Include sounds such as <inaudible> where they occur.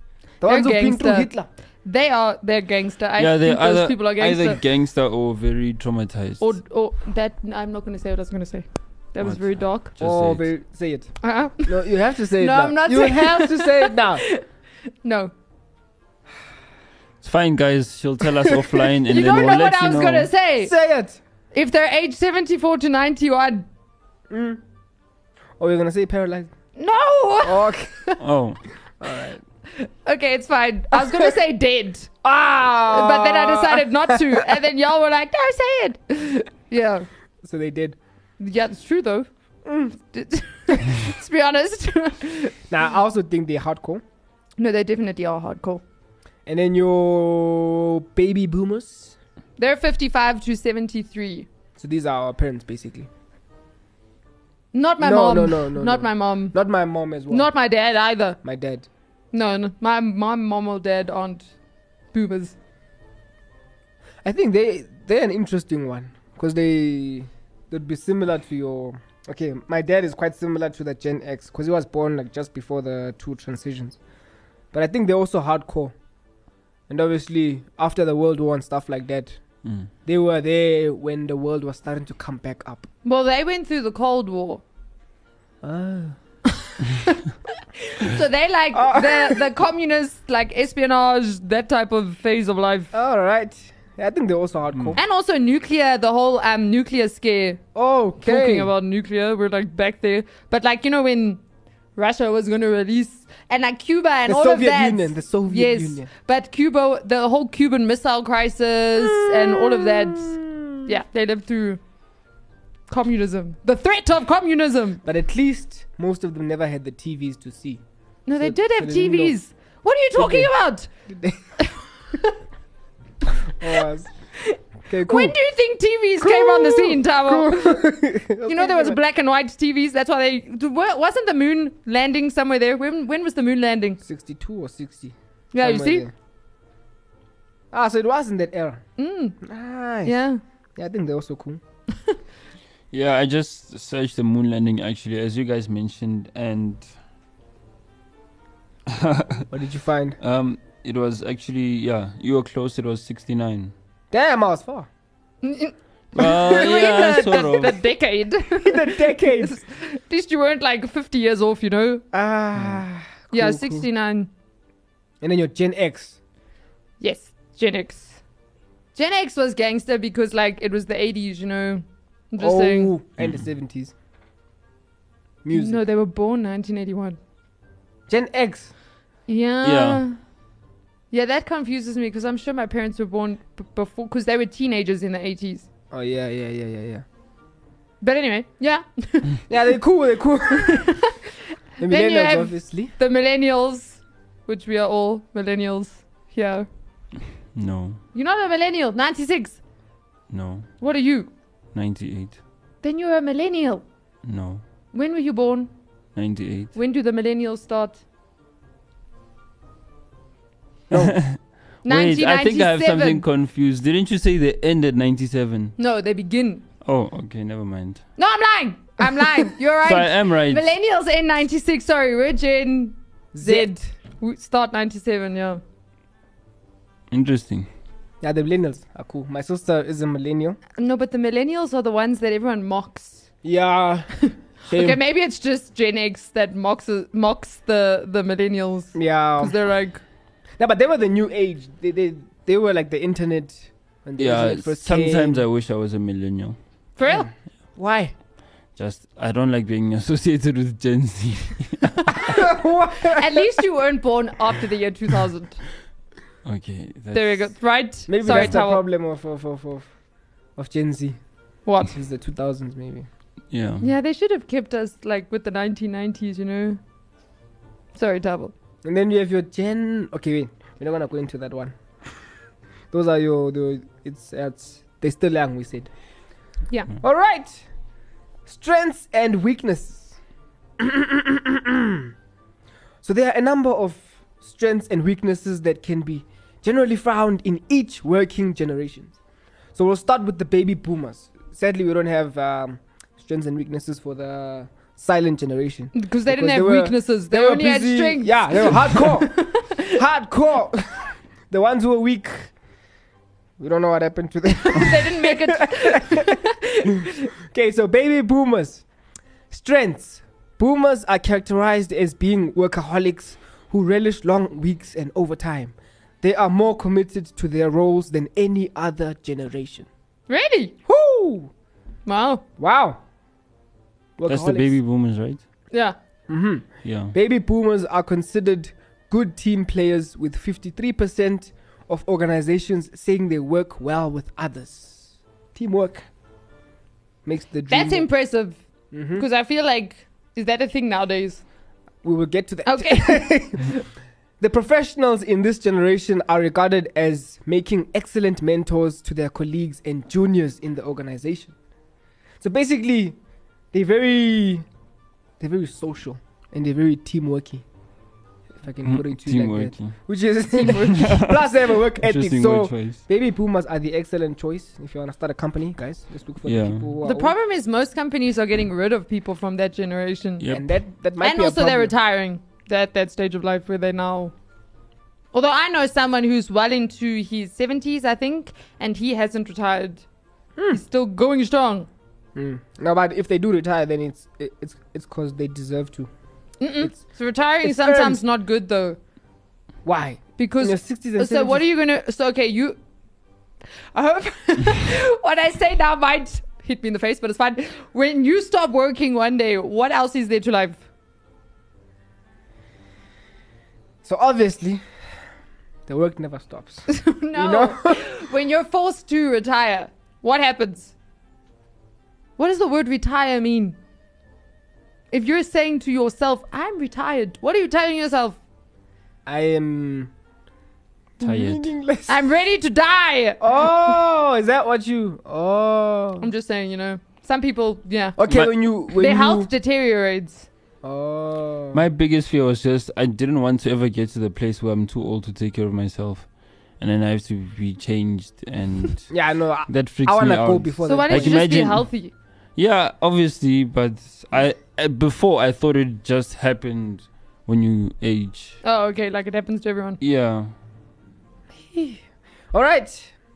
The They're ones who've been through gangster. Hitler. They are, they're gangster. I yeah, think they're those either, people are gangster. either gangster or very traumatized. or, or that, I'm not going to say what I was going to say. That was What? very dark. Just Oh, say it. very- say it. Uh-uh. No, you have to say it No, now. I'm not you saying- have to say it now. <laughs> No. It's fine, guys. She'll tell <laughs> us offline, and you then don't we'll know let what I you was know. gonna say. say it. If they're age seventy-four to ninety-one, Mm. Oh, you're going to say paralyzed? no. <laughs> Okay. Oh, Okay, it's fine. I was gonna say dead, ah! but then I decided not to, and then y'all were like, "No, say it." yeah, <laughs> So they did. yeah, it's true though. Mm. <laughs> Let's be honest. Now, I also think they're hardcore. no, they definitely are hardcore. And then your baby boomers. They're fifty-five to seventy-three. So these are our parents basically. Not my No, mom. no, no, no, Not no. my mom. Not my mom as well. Not my dad either. my dad. No, no. My, my mom or dad aren't boomers. I think they they're an interesting one because they would be similar to your. Okay, my dad is quite similar to the Gen X because he was born like just before the two transitions, but I think they're also hardcore, and obviously after the World War and stuff like that, Mm. they were there when the world was starting to come back up. Well, they went through the Cold War. Ah. So they like <laughs> Oh. the, the communist, like espionage, that type of phase of life. All right. Yeah, I think they're also hardcore. And also nuclear, the whole um, nuclear scare. Okay. Hmm. Talking about nuclear, we're like back there. But like, you know, when Russia was going to release, and like Cuba and the all Soviet of that. Union. The Soviet yes. Union. But Cuba, the whole Cuban Missile Crisis and all of that. Yeah, they lived through communism. The threat of communism. But at least most of them never had the TVs to see. No, they So- did so have they didn't know. TVs. What are you talking they? about? Did they? <laughs> okay, cool. When do you think TVs came on the Cool. scene, <laughs> Tavo? you You know there was black and white TVs. That's why they th- wa- wasn't the moon landing somewhere there. When when was the moon landing? 62 or 60. Yeah, you somewhere see. there. Ah, so it was in that era. Mm, Nice. yeah. Yeah, I think they're also cool. Yeah, I just searched the moon landing actually, as you guys mentioned, and <laughs> What did you find? um, it was actually yeah, you were close. It was sixty <laughs> nine. Damn, I was far. Oh, Mm, Well, we're <laughs> in yeah, the, <laughs> sort the- the of. decade. <laughs> At in the decades. least you weren't like 50 years off, you know. Ah. yeah, cool, cool. 69. And then your Gen X. Yes, Gen X. Gen X was gangster because like it was the 80s, you know. I'm just oh, saying. Mm. and the Mhm. 70s. Music. No, they were born 1981. Gen X. Yeah. Yeah. Yeah, that confuses me because I'm sure my parents were born b- before because they were teenagers in the 80s. Oh yeah, yeah, yeah, yeah, yeah. But anyway, yeah, Yeah, they're cool. They're <laughs> cool. the you millennials, have- obviously. the millennials, which we are all millennials here. No, You're not a millennial, 96. no, What are you? ninety eight. Then you're a millennial. No, When were you born? ninety eight. When do the millennials start? <laughs> Wait, I think I have 1997. something confused. Didn't you say they end at ninety seven? No, they begin. Oh, okay, never mind. No, I'm lying. I'm lying. You're So I right. am right. millennials in 96. Sorry, we're Gen Z. we start 97, yeah. Interesting. Yeah, the millennials are cool. My sister is a millennial. No, but the millennials are the ones that everyone mocks. <laughs> Yeah. Shame. Okay, maybe it's just Gen X that mocks mocks the the millennials yeah. <laughs> because they're like, No, but they were the new age. They they, they were like the internet. When the Yeah, internet first sometimes I came. wish I was a millennial. for real? <laughs> Why? Just I don't like being <laughs> associated with Gen Z. <laughs> At least you weren't born after the year 2000. Okay, that's, There you go. Right? Maybe Sorry, that's the Tawel. problem of of, of of of Gen Z. What? Since the 2000s, maybe. Yeah. Yeah, they should have kept us like with the 1990s, you know. Sorry, Tabo. And then you have your Gen. Okay, wait. We're not gonna go into that one. Those are your the. It's it's they're still young. We said. Yeah. All right. Strengths and weaknesses. <clears throat> so there are a number of strengths and weaknesses that can be generally found in each working generation. So we'll start with the baby boomers. Sadly, we don't have um, strengths and weaknesses for the silent generation. Because they didn't Because have they were- weaknesses. They, only had busy- strengths. Yeah, they were <laughs> hardcore. hardcore. <laughs> the ones who were weak. We don't know what happened to them. <laughs> they didn't make it. Okay, so baby boomers. Strengths. Boomers are characterized as being workaholics who relish long weeks and overtime. They are more committed to their roles than any other generation. Really? Whoo! Wow. Wow. That's the baby boomers, right? Yeah. hmm Yeah. Baby boomers are considered good team players with 53% of organizations saying they work well with others. Teamwork makes the dream. That's impressive. hmm Because I feel like, is that a thing nowadays? We will get to that. Okay. <laughs> the professionals in this generation are regarded as making excellent mentors to their colleagues and juniors in the organization. So basically, they're very, they're very social and they're very teamworky. if I can put it to you like Mm, Teamwork. that. yeah. Which is <laughs> <laughs> plus they have a work ethic. Interesting So word choice. baby boomers are the excellent choice if you want to start a company, guys. Just look for Yeah. the people who are <laughs> The old. problem is most companies are getting rid of people from that generation. Yep. and that that might and be also a they're problem. retiring at that stage of life where they now although i know someone who's well into his 70s i think and he hasn't retired Hmm. he's still going strong Mm. No, but if they do retire, then it's it, it's it's because they deserve to. Mm-mm. It's- so retiring is it's sometimes earned. not good though Why? In your because sixties and so what are you gonna so okay you i hope <laughs> what i say now might hit me in the face but it's fine when you stop working one day what else is there to life So obviously, the work never stops. <laughs> no know? <laughs> when you're forced to retire what happens what does the word retire mean if you're saying to yourself i'm retired what are you telling yourself I am Tired. meaningless. i'm ready to die oh, is that what you? Oh, i'm just saying you know some people yeah okay. My- when you when their you, health deteriorates Oh, My biggest fear was just I didn't want to ever get to the place where I'm too old to take care of myself, and then I have to be changed, <laughs> and yeah, no, I, that freaks I wanna me go out. before. so why that. don't Like, you just be imagine- healthy Yeah, obviously, but I uh, before I thought it just happened when you age. oh okay like it happens to everyone Yeah, All right.